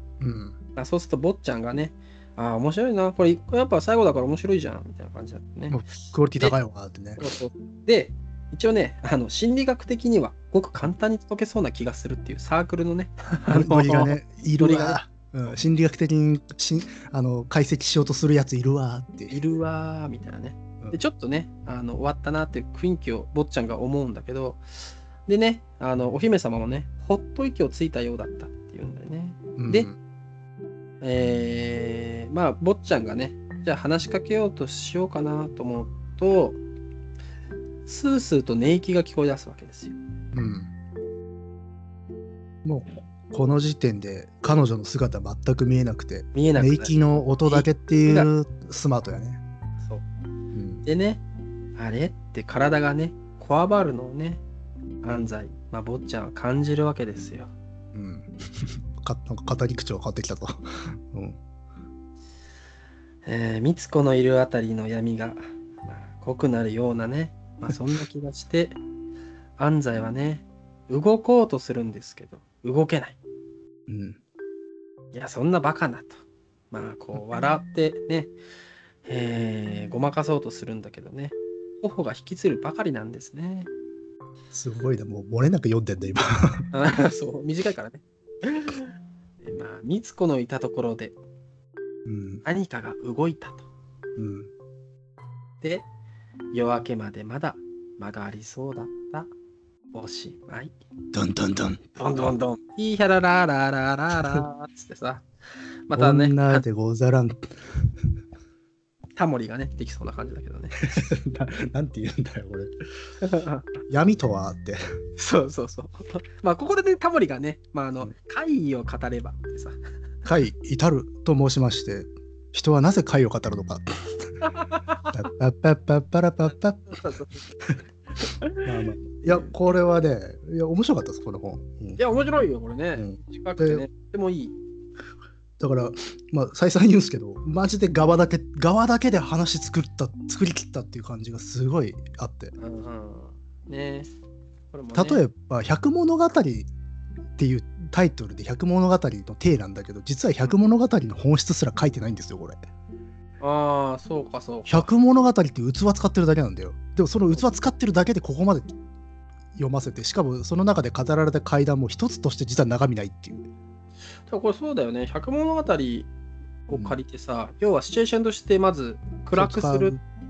うん、まあそうすると、坊ちゃんがね、ああ、面白いな、これ、これやっぱ最後だから面白いじゃん、みたいな感じだったね。もうクオリティ高いわーってね。そうそうで、一応ね、あの心理学的にはごく簡単に解けそうな気がするっていうサークルの ね、あのノリがね、いるノリがねわー、うん。心理学的にしあの解析しようとするやついるわーっているわーみたいなね。うでんちょっとねあの終わったなっていう雰囲気を坊ちゃんが思うんだけどでねあのお姫様もねほっと息をついたようだったっていうんだよね。うんでえー、まあ坊ちゃんがねじゃあ話しかけようとしようかなと思うとスースーと寝息が聞こえ出すわけですよ。うんもうこの時点で彼女の姿全く見えなくて、見えなく寝なる息の音だけっていうスマートやね。そううんでね、あれって体がね、こわばるのをね、安西、まあ、坊ちゃんは感じるわけですよ。うん、 かなんか語り口調変わってきたと。 うんえー、美津子のいるあたりの闇が、まあ濃くなるようなね、まあ、そんな気がして、 安西はね、動こうとするんですけど、動けない。うんいや、そんなバカなと。まあ、こう、笑ってね、えーごまかそうとするんだけどね、頬が引きつるばかりなんですね。すごいな、もう漏れなく読んでんだ、今。あーそう、短いからね。でまあ、美津子のいたところでうん。何かが動いたと。うん。で、夜明けまでまだ間がありそうだった。おしまい。どんどんどん。どんどんどん。いいやららららららつってさ。またね、女でござらん。 タモリがね、できそうな感じだけどね。ななんて言うんだよ、これ。闇とはって。そうそうそう。まあ、ここでね、タモリがね、まあ、あうのん、怪異を語ればってさ。会至ると申しまして、人はなぜ会を語るのか。 パッパッパッパッパラパッパッ。そうそうまあまあいや、これはね、いや、面白かったです、この本。うんいや、面白いよ、これね。うん近くてね、でもいい。だから、まあ、再三言うんですけど、マジで側だけ、側だけで話作った、作り切ったっていう感じがすごいあって。うんうん、ねこれもね例えば「百物語」っていうタイトルで「百物語」の体なんだけど実は「百物語」の本質すら書いてないんですよこれ。ああ、そうか、そうか。百物語って器使ってるだけなんだよ。でもその器使ってるだけでここまで読ませてしかもその中で語られた怪談も一つとして実は中身ないっていう。でもこれそうだよね。百物語を借りてさ、要はシチュエーションとしてまず暗くする